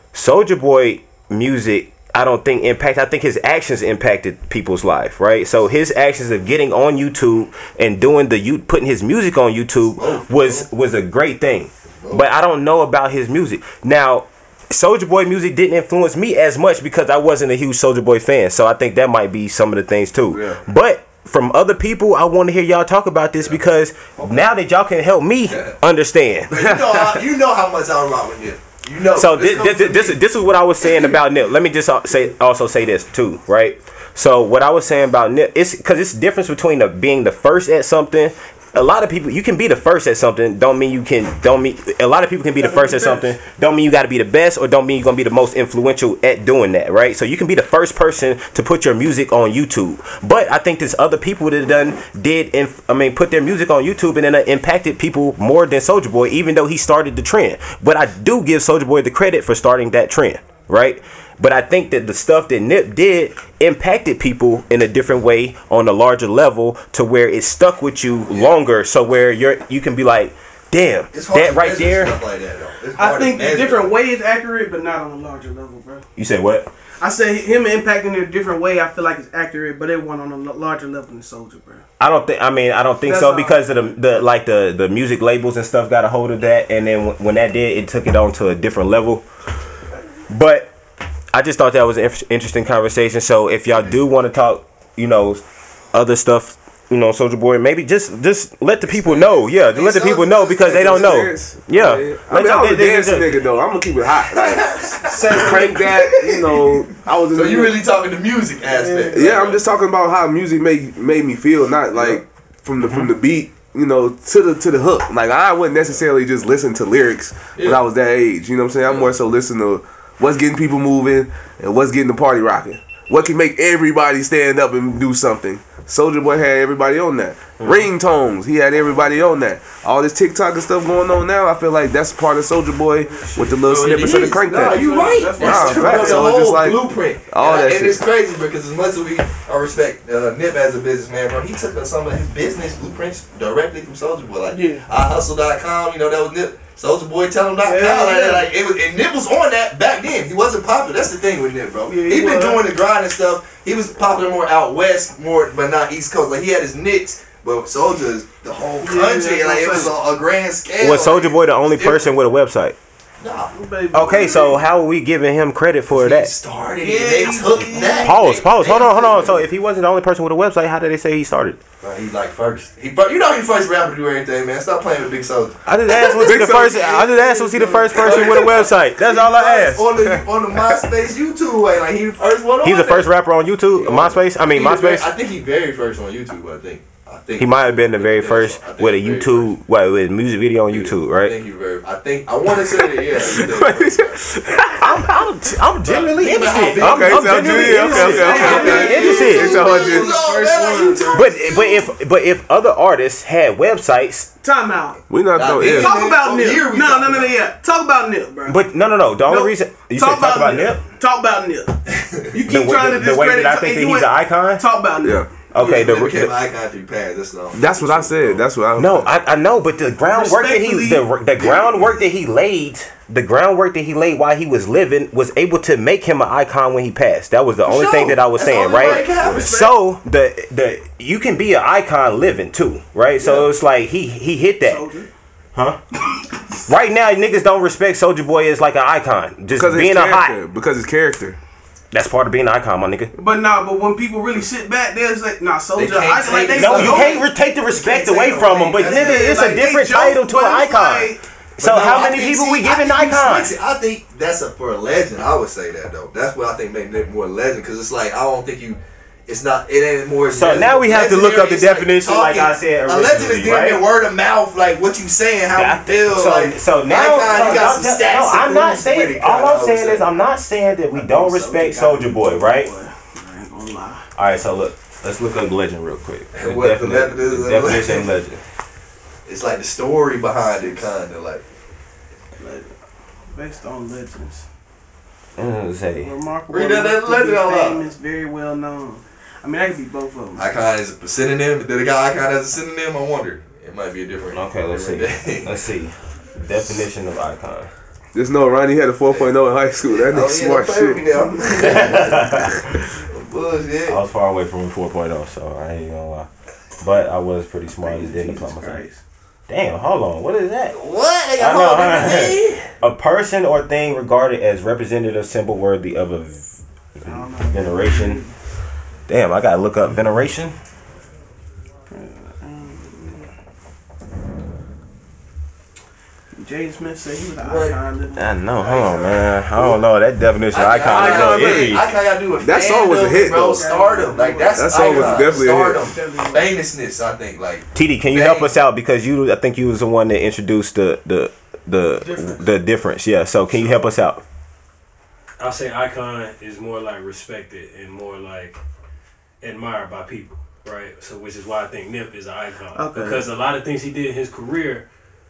Soulja Boy music. I don't think impact. I think his actions impacted people's life, right? So his actions of getting on YouTube and doing the you putting his music on YouTube was was a great thing. But I don't know about his music now. Soulja Boy music didn't influence me as much because I wasn't a huge Soulja Boy fan. So I think that might be some of the things too. Yeah. But from other people, I want to hear y'all talk about this because now that y'all can help me understand. you know, how, you know how much I rock with him. You know. So this this, from this, me. this is what I was saying about Nip. Let me just say also say this too, right? So what I was saying about Nip, it's because it's difference between the, being the first at something. A lot of people, you can be the first at something. Don't mean you can. Don't mean a lot of people can be the be first at something. Don't mean you got to be the best, or don't mean you're gonna be the most influential at doing that, right? So you can be the first person to put your music on YouTube. But I think there's other people that done did. Inf- I mean, put their music on YouTube and then it impacted people more than Soulja Boy, even though he started the trend. But I do give Soulja Boy the credit for starting that trend, right? But I think that the stuff that Nip did impacted people in a different way on a larger level to where it stuck with you longer. So where you're you can be like, damn, that right there. Like that, I think the different way is accurate, but not on a larger level, bro. You said what? I say him impacting in a different way. I feel like it's accurate, but it went on a larger level than Soulja, bro. I don't think. I mean, I don't think That's so because of the, the like the the music labels and stuff got a hold of that, and then when that did, it took it on to a different level. But I just thought that was an interesting conversation. So if y'all do want to talk, you know, other stuff, you know, Soulja Boy, maybe just just let the people know. Yeah, just let the people know because they don't know. Experience. Yeah, I mean, I'm a they- they- dancing they- nigga though. I'm gonna keep it hot. Like, say crank that. You know, I was. So the- you really talking the music aspect? Yeah, I'm just talking about how music made made me feel, not like from the from the mm-hmm. beat, you know, to the to the hook. Like I wouldn't necessarily just listen to lyrics when I was that age. You know what I'm saying? I'm more so listen to what's getting people moving and what's getting the party rocking. What can make everybody stand up and do something? Soulja Boy had everybody on that. Ringtones, he had everybody on that. All this TikTok and stuff going on now, I feel like that's part of Soulja Boy with the little snippets of the crank Nah, that. you right. That's That's, true. Nah, That's facts. the So it's whole just like blueprint. all and, that and shit. it's crazy because as much as we uh, respect uh, Nip as a businessman, bro, he took some of his business blueprints directly from Soulja Boy. Like Yeah. iHustle.com, you know, that was Nip. Soulja Boy tell him .com, Yeah, like, yeah. like it was, and Nip was on that back then. He wasn't popular. That's the thing with Nip, bro. Yeah, he he been was. doing the grind and stuff. He was popular more out west, more but not East Coast. Like he had his nicks, but Soulja is the whole Yeah, country. that's like it was a, a grand scale. Was Soulja Boy the only person with a website? Nah. Baby. Okay, so how are we giving him credit for He that? started Yeah, it. They he took did. that. Pause, pause. Hold on, hold on. So if he wasn't the only person with a website, how did they say he started? Bro, he like first. He fir- you know he first rapper to do everything, man. Stop playing with Big Soulja. I just asked was he Big the Soulja. first. I just asked was he the first person with a website. That's all I asked. On the on the MySpace YouTube way, like he the first one. He's on the first rapper on YouTube, MySpace. I mean He the very- MySpace. I think he very first on YouTube. I think. I think He might have been the very first so. With a he very YouTube, what, with a music video on first. YouTube, right? think he very. I think I want to say that. Yeah. he did first. I'm, I'm, I'm genuinely Think about how interested. big- I'm, Okay, I'm so genuinely yeah, okay, interested. okay, okay, I'm okay. interested. It's a hundred. He was on there, like, YouTube. But but if but if other artists had websites, Time out. We not Nah, though. Yeah. Talk about Oh, Nip. No, no, no, no, yeah. Talk about Nip, bro. but no no no. The only No, reason you said talk about Nip, Talk about Nip. You keep the, trying the, to the way discredit. that I think that he's an icon. Talk about Nip. Yeah. Okay, the, He the an icon through pads. That's all. That's what I said. That's what I no, I, I know, but the groundwork that he the, the groundwork that he laid, the groundwork that he laid while he was living was able to make him an icon when he passed. That was the only sure. thing that I was That's saying, the only way right? it can happen, So the the you can be an icon living too, right? So it's like he he hit that. Soulja. Right now, niggas don't respect Soulja Boy as like an icon. Just because being a hot. Because his character. That's part of being an icon, my nigga. But nah, but when people really sit back, there's like, nah, soldier. can't I, like they. No, so you can't re- take the respect away from them. but That's nigga, it. it's like, a different joke, title to an icon. like- So no, how I many people see, we I giving think he icon? I think that's a for a legend. I would say that though. That's what I think made Nick more legend because it's like I don't think you. It's not. It ain't more. So now we have to look up the Legendary is definition like I said A legend is originally, damn right? word of mouth, like what you saying, how Yeah, you feel. so, like so now, so you got I'm some just- stats. no, I'm not saying. All I I'm saying is I'm not saying that we don't respect Soulja Boy, right? Boy, I ain't gonna lie. All right, so look, let's look up legend real quick. The, What defini- the definition of legend. legend. It's like the story behind it, kind of like. Legend. Based on legends. Say, Remarkable. Read that- that enough to be legend out loud. famous, very well known. I mean, that could be both of them. Icon is a synonym. Did a guy icon as a synonym? I wonder. It might be a different. okay, let's see. day. Let's see. Definition of icon. Just know Ronnie had a 4.0 in high school. That Oh, nigga yeah, smart don't play with me shit. Bullshit. I was far away from a 4.0, so I ain't gonna lie. But I was pretty smart. Just didn't apply Jesus myself. Christ. Damn, hold on. What is that? What? I know, all huh? A person or thing regarded as representative symbol worthy of a v- I don't know. veneration. Damn, I gotta look up veneration. Jay Smith said he was an icon. didn't? I know, hold on, man. I don't know. That definition of icon is a Icon, little really, iffy. Icon got to do with That song was a hit, bro. though. Stardom, like that's That song was icon. definitely a hit. Stardom, famousness. I think like TD, can you help us out because you? I think you was the one that introduced the the the Difference. the difference. Yeah. So can you help us out? I'll say icon is more like respected and more like admired by people, right? So which is why I think Nip is an icon Okay. because a lot of things he did in his career